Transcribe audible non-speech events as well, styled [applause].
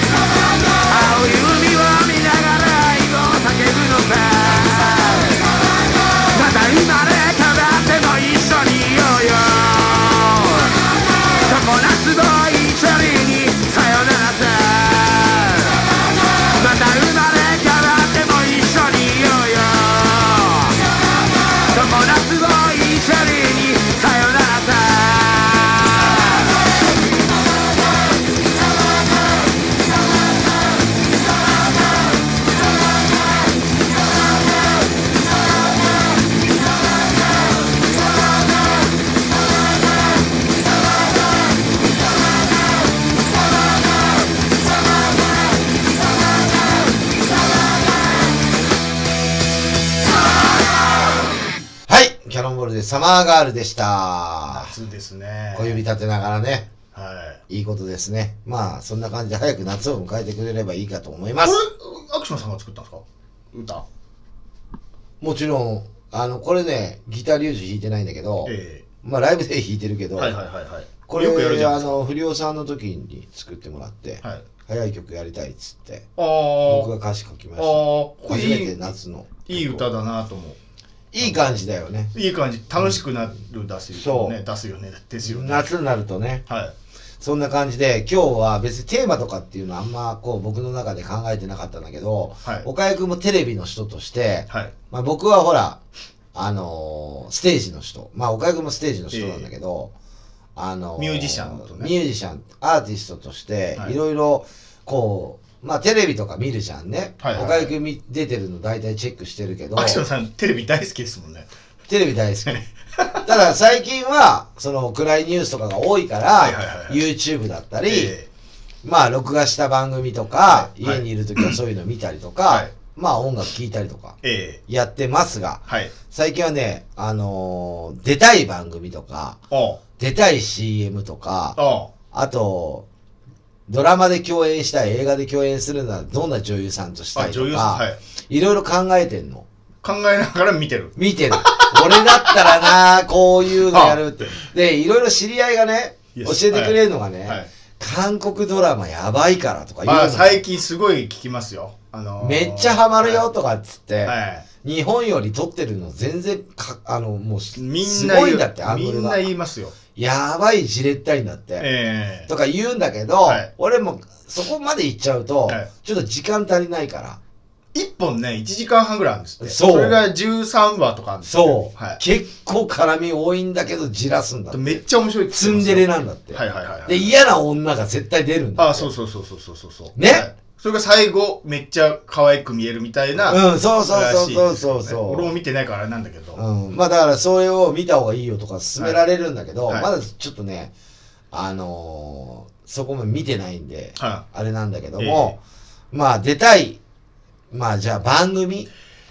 青い海を見ながら愛を叫ぶのさまた生まれ変わっても一緒にいようよ常夏も一緒にさよならさまた生まれ変わっても一緒にいようよ友達も一緒にさよならさはいキャノンボールで「サマーガール」でした夏ですね。小指立てながらねはい。いいことですねまあそんな感じで早く夏を迎えてくれればいいかと思いまこすれ、アクションさんが作ったんですか歌。もちろんあのこれねギターリュージ弾いてないんだけど、えまあライブで弾いてるけえど、はいはいはいはい。これよくやるじゃん。あの不良さんの時に作ってもらって、はい。早い曲やりたいっつってああ。僕が歌詞書きまあしあ、こたれ初いめいて、夏のいい歌だなと思う。いい感じだよねいい感じ、楽しくなる出すよね、そう出すよね、ですよね。はい。夏になるとねそんな感じで今日は別にテーマとかっていうのはあんまこう僕の中で考えてなかったんだけど、はい岡井くんもテレビの人として、はい。まあ、僕はほらあのーステージの人まあ岡井くんもステージの人なんだけど、あのーミュージシャンとねミュージシャンアーティストとしてはいいろいろこうまあテレビとか見るじゃんね、はいはい岡井くんみ出てるの大体チェックしてるけどアクションさん、テレビ大好きですもんね。テレビ大好き。ただ最近は、その暗いニュースとかが多いから、はいはいはいはい YouTube だったり、えまあ録画した番組とはか、いはい家にいる時はそういうの見たりとか、はいまあ音楽聴いたりとかえええやってますが、はい。最近はね、あのー出たい番組とか、おう出たい CM とか、おうあと、ドラマで共演したい、映画で共演するならどんな女優さんとしたあ、いと女優さん、はか、い。いろいろ考えてんの。考えながら見てる。見てる。 [laughs] 俺だったらなあこういうのやるって。で、いろいろ知り合いがね、 Yes 教えてくれるのがね、はい。韓国ドラマやばいからとか言うまあ、の。最近すごい聞きますよ。あのーめっちゃハマるよとかっつって、はい。日本より取ってるの全然か、あの、もうす、みすんなごい言んだって、アうンみグルんがな。言いますよ。やばい、じれったいんだって。ええとか言うんだけど、はい俺もそこまで行っちゃうと、はいちょっと時間足りないから。一本ね、1時間半ぐらいあるんですって。そうそれが13話とかあるんですってそう、はい。結構絡み多いんだけど、じらすんだって。めっちゃ面白いってツンデレなんだって。はいはいはいはいで、嫌な女が絶対出るんだって。あそうそうそうそうそうそうそうねはいそれが最後めっちゃ可愛く見えるみたいな、うん、そうそうそうそうそうらしいですよねそう。俺も見てないからあれなんだけど、うん、まあだからそれを見た方がいいよとか勧められるんだけど、はいまだちょっとね、あのーそこも見てないんで、はあれなんだけども、まあ出たい、まあじゃあ番組、い